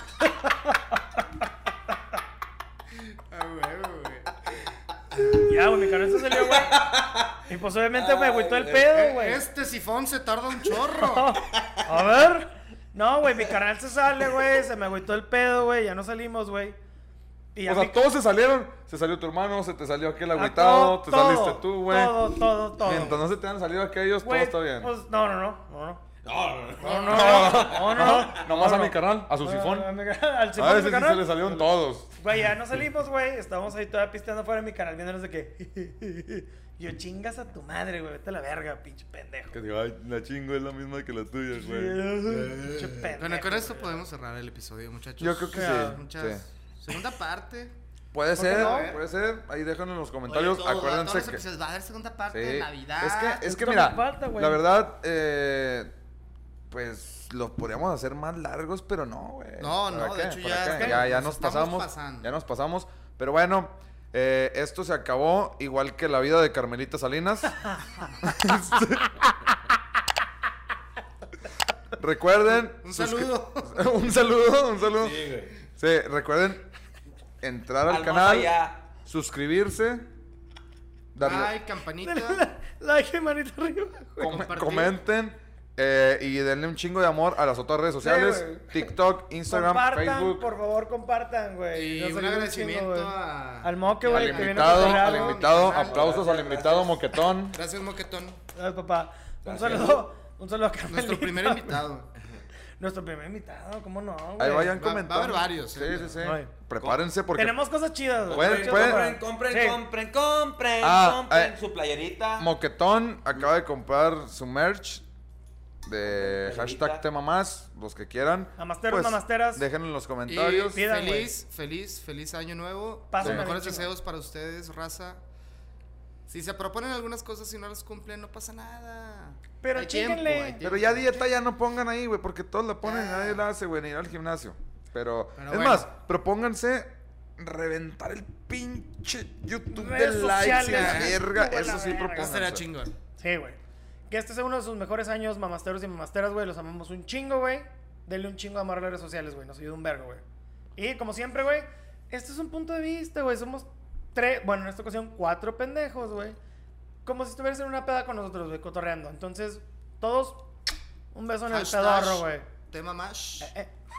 A huevo, güey. Ya, güey, mi carnal se salió, güey. Y pues obviamente me agüitó el pedo, güey. Este sifón se tarda un chorro. A ver. No, güey, mi carnal se sale, güey. Se me agüitó el pedo, güey. Ya no salimos, güey. Y ya O mi- sea, todos se salieron. Se salió tu hermano, se te salió aquel a agüitado, todo, te todo, saliste tú, güey. Todo, todo, todo. Mientras no se te han salido aquellos, Güey, todo está bien. pues, no, no, no, no, no. No, no, no. No, no, no, no, no. Nomás no, a no. mi carnal, a su No, sifón. no, a mi carnal, Al sifón A de veces mi sí carnal. se le salieron todos. Güey, ya no salimos, güey. Estábamos ahí todavía pisteando afuera de mi canal viéndonos de que. Yo chingas a tu madre, güey. Vete a la verga, pinche pendejo. Que digo, ay, la chingo es la misma que la tuya, güey. Eh, Pinche Bueno, pendejo. con esto podemos cerrar el episodio, muchachos. Yo creo que sí, Muchas- Segunda parte. Puede ¿Por qué ser, no? puede ser. Ahí déjanos en los comentarios. Oye, todo, Acuérdense todos los que. episodios va a haber segunda parte Sí. de Navidad. Es que, es que Esto me mira, falta, güey. la verdad, eh, pues los podríamos hacer más largos, pero no, güey. No, no, ¿Para de qué? hecho ¿Para ya- qué? ya ya, ya nos nos estamos pasamos. pasando. Ya nos pasamos. Pero bueno, eh, esto se acabó, igual que la vida de Carmelita Salinas. Este- Recuerden. Un suscri- saludo. un saludo, un saludo. Sí, güey. Sí, recuerden entrar al Al más canal, allá. suscribirse, darle, Ay, campanita. Denle like y manita arriba, güey. com- compartir. comenten eh, y denle un chingo de amor a las otras redes sociales, güey. TikTok, Instagram, compartan, Facebook, por favor, compartan, güey. Y Nos un ayuda chingo, güey. agradecimiento a- Al moque, güey, al que viene invitado, cotorreado. al invitado, Gracias, aplausos al invitado moquetón. Gracias, Moquetón. Gracias, papá. Un saludo, un saludo a Carmelita. Nuestro primer invitado. Nuestro primer invitado, ¿cómo no, güey? Ahí vayan Va- va a haber comentando. varios, Sí, eh, sí, sí. Ay. Prepárense porque Tenemos cosas chidas, güey. Pueden- Cosas pueden- chidas, Compren, güey. compren, Sí. compren, compren, Ah, compren eh, su playerita. Moquetón acaba de comprar su merch de hashtag tema más, los que quieran. Pues, Mamasteros, mamasteras. Déjenlo en los Y comentarios. pidan, feliz, feliz, feliz año nuevo. Pásenla Los mejores bien chido. deseos para ustedes, raza. Si se proponen algunas cosas y no las cumplen, no pasa nada. Pero Hay tiempo, chíquenle. hay tiempo. Pero ya dieta ya no pongan ahí, güey, porque todos la ponen, nadie la hace, güey, ni ir al gimnasio. Pero, Pero es bueno. más, propónganse reventar el pinche YouTube Redes de likes y la sociales, verga. YouTube a la Eso sí verga. propósito. Será chingón. Sí, güey. Que este sea uno de sus mejores años, mamasteros y mamasteras, güey. Los amamos un chingo, güey. Denle un chingo a amar las redes sociales, güey. Nos ayuda un vergo, güey. Y como siempre, güey, este es un punto de vista, güey. Somos tres, bueno, en esta ocasión cuatro pendejos, güey. Como si estuvieras en una peda con nosotros, güey, cotorreando. Entonces, todos, un beso en el Hashtag pedorro, güey. Tema más. Eh, eh.